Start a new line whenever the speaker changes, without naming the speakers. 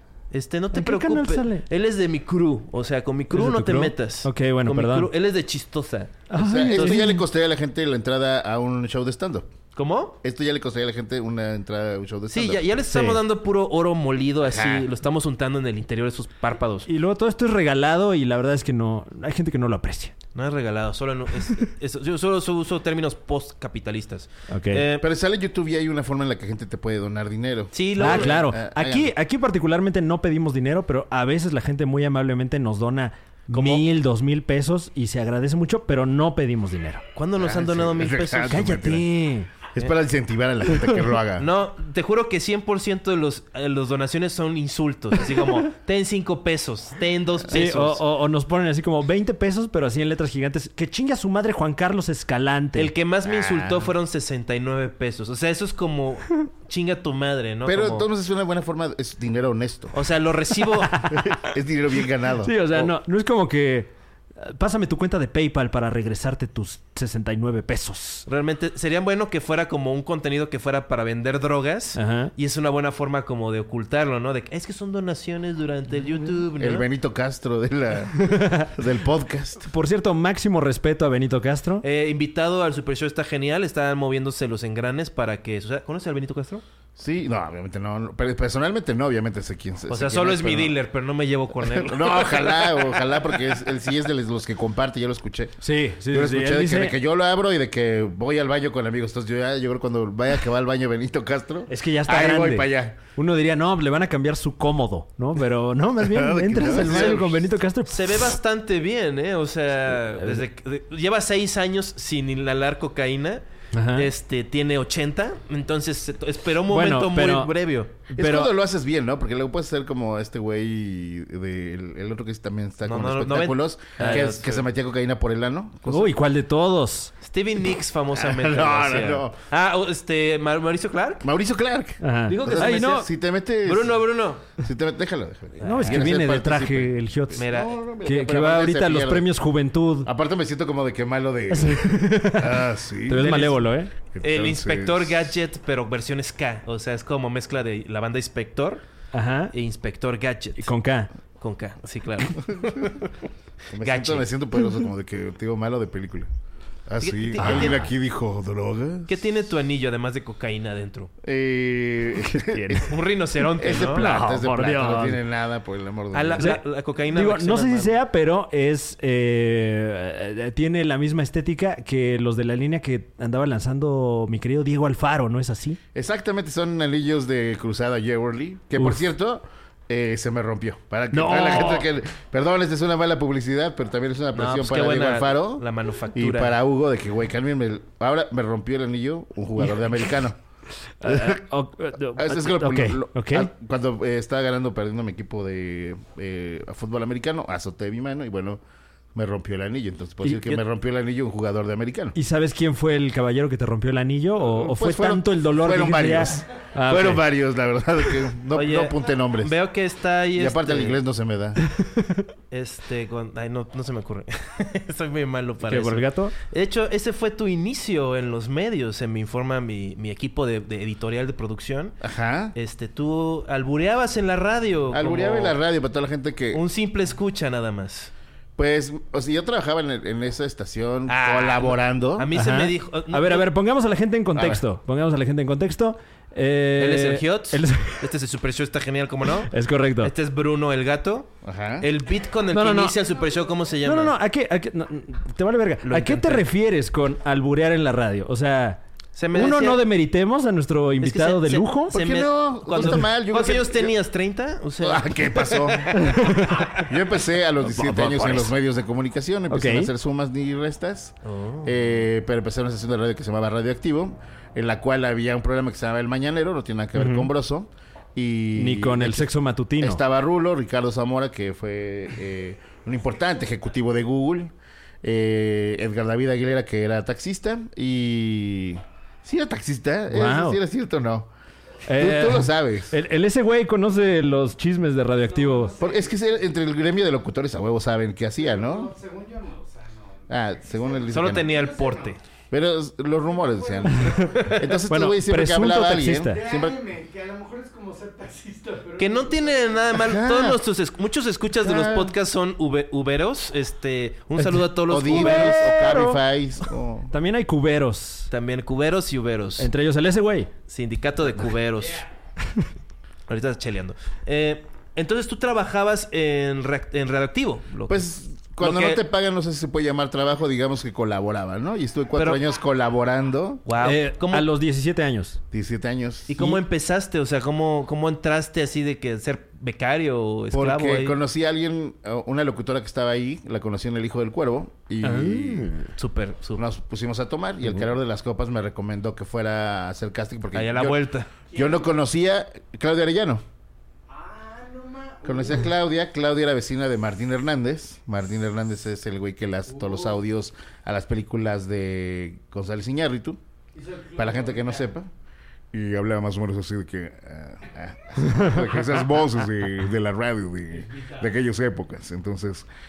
Este, no te
¿En qué canal
preocupes.
sale?
Él es de mi crew, o sea, con mi
¿Es
crew
de
no
tu
te
crew?
metas.
Ok, bueno,
Con mi
perdón.
crew- Él es de chistosa.
O sea,
Ay,
esto ya
entonces-
le costaría a la gente la entrada a un show de stand-up.
¿Cómo?
Esto ya le costaría a la gente una entrada a un show de
Sí,
stand-up.
ya, ya les estamos
Sí.
dando puro oro molido así,
Ajá.
lo estamos untando en el interior de sus párpados.
Y luego todo esto es regalado y la verdad es que no. Hay gente que no lo aprecia.
No es regalado, solo en- es- es- yo solo su- uso términos postcapitalistas.
Ok.
Eh,
Pero sale YouTube y hay una forma en la que gente te puede donar dinero.
sí,
ah,
luego-
claro.
eh,
aquí,
háganlo.
aquí particularmente no pedimos dinero, pero a veces la gente muy amablemente nos dona
¿Cómo?
mil, dos mil pesos y se agradece mucho, pero no pedimos dinero.
¿Cuándo nos
Ah,
han donado
sí,
mil
es
pesos?
exacto.
Cállate.
Es para incentivar a la gente que lo haga.
No, te juro que 100% de los, eh, los donaciones son insultos. Así como, ten 5 pesos, ten 2
Sí, o,
pesos.
o- o nos ponen así como 20 pesos, pero así en letras gigantes. Que chinga su madre Juan Carlos Escalante.
El que más me insultó
Ah.
fueron 69 pesos. O sea, eso es como, chinga tu madre, ¿no?
Pero
Como-
entonces es una buena forma, es dinero honesto.
O sea, lo recibo.
es dinero bien ganado.
Sí, o sea, no, no es como que. eh, Pásame tu cuenta de PayPal para regresarte tus 69 pesos.
Realmente sería bueno que fuera como un contenido que fuera para vender drogas.
Ajá.
Y es una buena forma como de ocultarlo, ¿no? De que es que son donaciones durante el YouTube, ¿no?
El Benito Castro de la, del podcast.
Por cierto, máximo respeto a Benito Castro.
Eh, invitado al Super Show está genial. Están moviéndose los engranes para que... O sea, ¿Conoces al Benito Castro?
Sí, no, obviamente no. no, pero Personalmente no, obviamente sé quién sé
O sea,
quién
solo es mi
pero no.
dealer, pero no me llevo con él.
No, ojalá, ojalá, porque es, él sí es de los que comparte, yo lo escuché.
Sí, sí,
yo lo
sí,
escuché
él
de,
dice-
que, de que yo lo abro y de que voy al baño con amigos. Entonces yo ya, yo creo que cuando vaya que va al baño Benito Castro.
Es que ya está
ahí
grande.
voy para allá.
Uno diría, no, le van a cambiar su cómodo, ¿no? Pero no, más bien
Claro que
entras
no,
al
sí.
baño con Benito Castro. y-
Se ve bastante bien, ¿eh? O sea, desde que- de- lleva seis años sin inhalar cocaína.
Ajá.
Este, tiene 80. Entonces, se- esperó un momento
Bueno, pero-
muy breve.
es
Pero-
cuando lo haces bien, ¿no? Porque luego puedes ser como este güey de- el, el otro que también está
No,
con
no,
los
no,
espectáculos,
no ven-
que,
Ah,
es-
no,
que
sí.
se metía cocaína por el ano. cosa-
Uy, ¿cuál de todos?
Stevie Nicks, famosamente.
No,
lo
no,
hacía.
no.
Ah, o- este, Mar- Mauricio Clark.
Mauricio Clark.
Ajá. Pues
Digo que
Entonces,
Ay,
si-
no.
Si te metes.
Bruno, Bruno.
Si te metes, déjalo, déjalo.
No, es que
Quiero ser
viene de
partícipe.
traje el Hiots.
Mira,
No, no, mira,
Que, que
pero
va
aparte
ahorita
se
a los
pierde. Ah,
premios Juventud.
Aparte me siento como de que malo de. ah, sí.
Te ves
Entonces,
malévolo, ¿eh?
el inspector Gadget, pero versión ska. O sea, es como mezcla de la banda Inspector
Ajá.
e Inspector Gadget.
Y con K.
Con K, sí, claro.
Me
Gache.
siento, me siento poderoso, como de que te digo malo de película. Así,
¿Qué- qué-
alguien
qué-
aquí dijo drogas.
¿Qué tiene tu anillo además de cocaína adentro?
Eh,
Tiene.
Un rinoceronte,
es de
¿no?
plata,
No,
es de
por
plata. No
Dios.
tiene nada, por el amor de
Ah, la,
Dios.
Pues, Sí.
la- la cocaína.
Digo,
reacciona
no sé si
mal.
sea, pero es. eh, eh, tiene la misma estética que los de la línea que andaba lanzando mi querido Diego Alfaro, ¿no es así?
Exactamente, son anillos de cruzada Yeverly. Que por
Uf.
cierto, eh, se me rompió. Para que
No.
para la gente que. Perdón, esta es una mala publicidad, pero también es una
No,
presión
pues, qué
para Diego
buena
Alfaro.
la manufactura.
Y para Hugo, de que, güey, cálmenme. el- Ahora me rompió el anillo un jugador de americano.
Eh, o- eh,
Ah, Es, es que lo-
ok,
lo-
ok.
ah, cuando eh, estaba ganando, perdiendo mi equipo de eh, fútbol americano, azoté mi mano y bueno, me rompió el anillo. Entonces puedo
Y
decir que
yo-
me rompió el anillo un jugador de americano.
¿Y sabes quién fue el caballero que te rompió el anillo? ¿O, o
Pues
fue
fueron-
tanto el dolor
fueron
que dijiste,
varios.
"Ah, ah, ok".
Fueron varios, la verdad, que no,
Oye,
no apunté nombres.
Veo que está ahí.
Y aparte el
este,
inglés no se me da.
Este, con- ay, no, no se me ocurre. Soy muy malo para
¿Qué,
eso.
por el gato?
De hecho, ese fue tu inicio en los medios, se me informa mi, mi equipo de, de editorial de producción.
Ajá.
Eh,
Este, tú albureabas en la radio.
Albureaba en
como
la radio para toda la gente que...
Un simple escucha nada más.
Pues, o sea, yo trabajaba en, el- en esa estación
Ah,
colaborando.
A mí se
Ajá.
me dijo.
a ver, a ver, pongamos a la gente en
ver.
contexto. Pongamos a la gente en contexto. Eh,
Él es el Giotz.
él es-
Este es el Super Show, está genial, ¿cómo no?
es correcto.
Este es Bruno el gato.
Ajá.
El beat con el
Ah. No,
que
no, no.
inicia el Super Show, ¿cómo se llama?
No, no, no. ¿A qué, a qué- no, te vale verga.
Lo
¿A qué te
intenté.
refieres con alburear en la radio? O sea,
Se me
uno,
decía-
no demeritemos a nuestro
Es que
invitado
se-
de
se-
lujo.
¿Por
se
qué
me-
no? No
Cuando,
está mal, yo creo
¿Cuántos
que-
años tenías? ¿30? O sea,
Ah, ¿Qué pasó? Yo empecé a los 17 años en los medios de comunicación, empecé
Ok.
a hacer sumas ni restas,
Oh.
Eh, pero empecé en una estación de radio que se llamaba Radioactivo, en la cual había un programa que se llamaba El Mañanero, no tiene nada que ver con Broso, y...
Ni con el sexo matutino.
Estaba Rulo, Ricardo Zamora, que fue eh, un importante ejecutivo de Google, eh, Edgar David Aguilera, que era taxista, y... Sí era taxista, ¿eh?
Wow.
sí era cierto o no. Tú-
Eh,
tú lo sabes.
El, el ese güey conoce los chismes de radioactivo.
Por- es que se- entre el gremio de locutores a huevo saben qué hacía, ¿no? según yo no. Ah, según él dice
solo
que no.
tenía el porte.
Pero s- los rumores decían. Entonces, este
Bueno,
güey siempre que
presunto
hablaba a
taxista.
alguien.
de
Siempre...
anime, que a lo mejor es como ser taxista, pero...
Que no tiene nada de mal.
Ajá.
Todos nuestros es- muchos escuchas de los
Ajá.
podcasts son ube- uberos. Este, un saludo a todos
O
los
Divas,
uberos.
o Cabify. O...
También hay cuberos.
También cuberos y uberos.
Entre ellos el ese güey.
Sindicato de cuberos. Ahorita estás cheleando. Eh, entonces tú trabajabas en, reac- en radioactivo. lo que-
Pues cuando
Lo que-
no te pagan, no sé si se puede llamar trabajo, digamos que colaboraba, ¿no? Y estuve cuatro
Pero-
años colaborando.
wow.
Eh,
Ah, ¿Cómo-
A los 17 años.
17 años.
¿Y cómo empezaste? O sea, ¿cómo, ¿cómo entraste así de que ser becario o esclavo?
Porque
ahí?
conocí a alguien, a una locutora que estaba ahí, la conocí en El Hijo del Cuervo. Y.
Ah.
Súper, súper.
Nos pusimos a tomar y el calor de las copas me recomendó que fuera a hacer casting porque
Ahí a la
yo- eh,
vuelta.
Yo no conocía Claudia Arellano.
Ah, no ma-
Conocí a Claudia. Claudia era vecina de Martín Hernández. Martín Hernández es el güey que le hace todos los
Uh.
audios a las películas de González Iñárritu.
Hizo el club.
Para la gente que no sepa. Y hablaba más o menos así de que... ah, ah, de que esas voces de, de la radio de, de aquellas épocas. Entonces